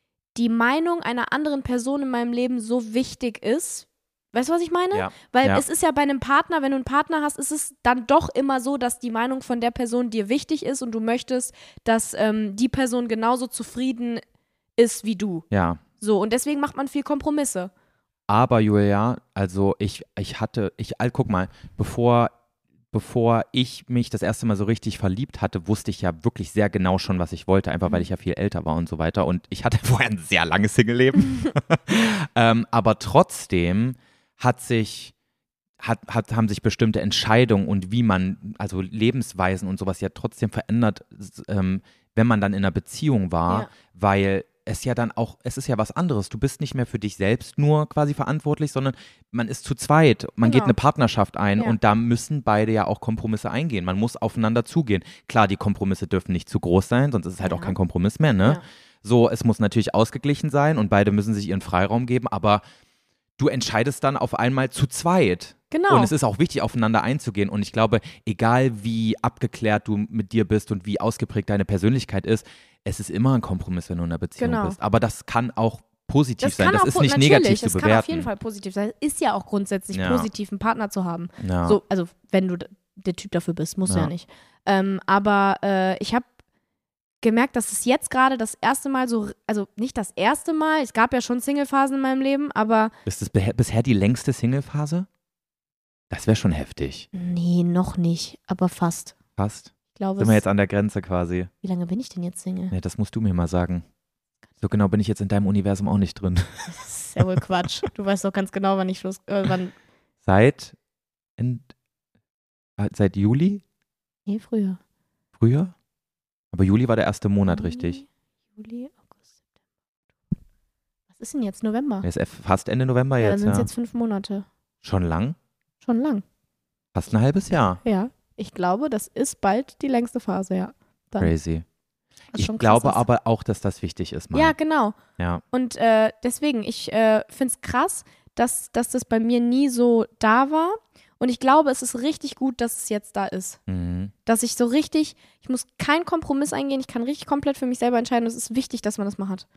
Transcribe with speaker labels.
Speaker 1: die Meinung einer anderen Person in meinem Leben so wichtig ist. Weißt du, was ich meine?
Speaker 2: Ja.
Speaker 1: Weil
Speaker 2: ja.
Speaker 1: es ist ja bei einem Partner, wenn du einen Partner hast, ist es dann doch immer so, dass die Meinung von der Person dir wichtig ist und du möchtest, dass ähm, die Person genauso zufrieden ist wie du.
Speaker 2: Ja.
Speaker 1: So, und deswegen macht man viel Kompromisse.
Speaker 2: Aber Julia, also ich, ich hatte, ich, all, guck mal, bevor, bevor ich mich das erste Mal so richtig verliebt hatte, wusste ich ja wirklich sehr genau schon, was ich wollte, einfach
Speaker 1: Mhm.
Speaker 2: weil ich ja viel älter war und so weiter. Und ich hatte vorher ein sehr langes Single-Leben. ähm, aber trotzdem hat sich, hat, hat, haben sich bestimmte Entscheidungen und wie man, also Lebensweisen und sowas ja trotzdem verändert, s- ähm, wenn man dann in einer Beziehung war,
Speaker 1: Ja.
Speaker 2: weil es ja dann auch, es ist ja was anderes. Du bist nicht mehr für dich selbst nur quasi verantwortlich, sondern man ist zu zweit, man
Speaker 1: Genau.
Speaker 2: geht eine Partnerschaft ein
Speaker 1: Ja.
Speaker 2: und da müssen beide ja auch Kompromisse eingehen. Man muss aufeinander zugehen. Klar, die Kompromisse dürfen nicht zu groß sein, sonst ist es halt auch
Speaker 1: Ja.
Speaker 2: kein Kompromiss mehr, ne?
Speaker 1: Ja.
Speaker 2: So, es muss natürlich ausgeglichen sein und beide müssen sich ihren Freiraum geben, aber du entscheidest dann auf einmal zu zweit.
Speaker 1: Genau.
Speaker 2: Und es ist auch wichtig, aufeinander einzugehen. Und ich glaube, egal wie abgeklärt du mit dir bist und wie ausgeprägt deine Persönlichkeit ist, es ist immer ein Kompromiss, wenn du in einer Beziehung
Speaker 1: Genau.
Speaker 2: bist. Aber das kann auch positiv
Speaker 1: Das
Speaker 2: sein.
Speaker 1: kann
Speaker 2: das
Speaker 1: auch
Speaker 2: ist
Speaker 1: po-
Speaker 2: nicht
Speaker 1: natürlich,
Speaker 2: negativ
Speaker 1: das
Speaker 2: zu
Speaker 1: kann
Speaker 2: bewerten.
Speaker 1: auf jeden Fall positiv sein. Ist ja auch grundsätzlich
Speaker 2: Ja.
Speaker 1: positiv, einen Partner zu haben.
Speaker 2: Ja.
Speaker 1: So, also wenn du d- der Typ dafür bist, muss ja,
Speaker 2: Ja.
Speaker 1: nicht. Ähm, aber äh, ich habe gemerkt, dass es jetzt gerade das erste Mal so, r- also nicht das erste Mal, es gab ja schon Single-Phasen in meinem Leben, aber
Speaker 2: Ist das behe- bisher die längste Single-Phase? Das wäre schon heftig.
Speaker 1: nee, noch nicht, aber fast.
Speaker 2: Fast.
Speaker 1: Ich glaube,
Speaker 2: Sind wir
Speaker 1: es-
Speaker 2: jetzt an der Grenze quasi.
Speaker 1: wie lange bin ich denn jetzt Single?
Speaker 2: Ja, das musst du mir mal sagen. So genau bin ich jetzt in deinem Universum auch nicht drin.
Speaker 1: Das ist ja wohl Quatsch. Du weißt doch ganz genau, wann ich Schluss, äh, wann,
Speaker 2: Seit, in, äh, seit Juli?
Speaker 1: nee, früher.
Speaker 2: Früher? Aber Juli war der erste
Speaker 1: Mhm.
Speaker 2: Monat, richtig?
Speaker 1: Juli, August, September. Was ist denn jetzt November?
Speaker 2: Er ist eff- fast Ende November
Speaker 1: ja, dann
Speaker 2: jetzt,
Speaker 1: sind
Speaker 2: ja.
Speaker 1: es jetzt fünf Monate.
Speaker 2: Schon lang?
Speaker 1: Schon lang.
Speaker 2: Fast ein halbes Jahr.
Speaker 1: Ja. Ich glaube, das ist bald die längste Phase, ja. Dann-
Speaker 2: Crazy.
Speaker 1: Was
Speaker 2: Ich
Speaker 1: schon krass
Speaker 2: glaube
Speaker 1: ist.
Speaker 2: aber auch, dass das wichtig ist, Mann.
Speaker 1: Ja, genau.
Speaker 2: ja.
Speaker 1: Und äh, deswegen, ich äh, finde es krass, dass, dass das bei mir nie so da war. Und ich glaube, es ist richtig gut, dass es jetzt da ist.
Speaker 2: Mhm.
Speaker 1: Dass ich so richtig, ich muss keinen Kompromiss eingehen, ich kann richtig komplett für mich selber entscheiden. Es ist wichtig, dass man das mal hat.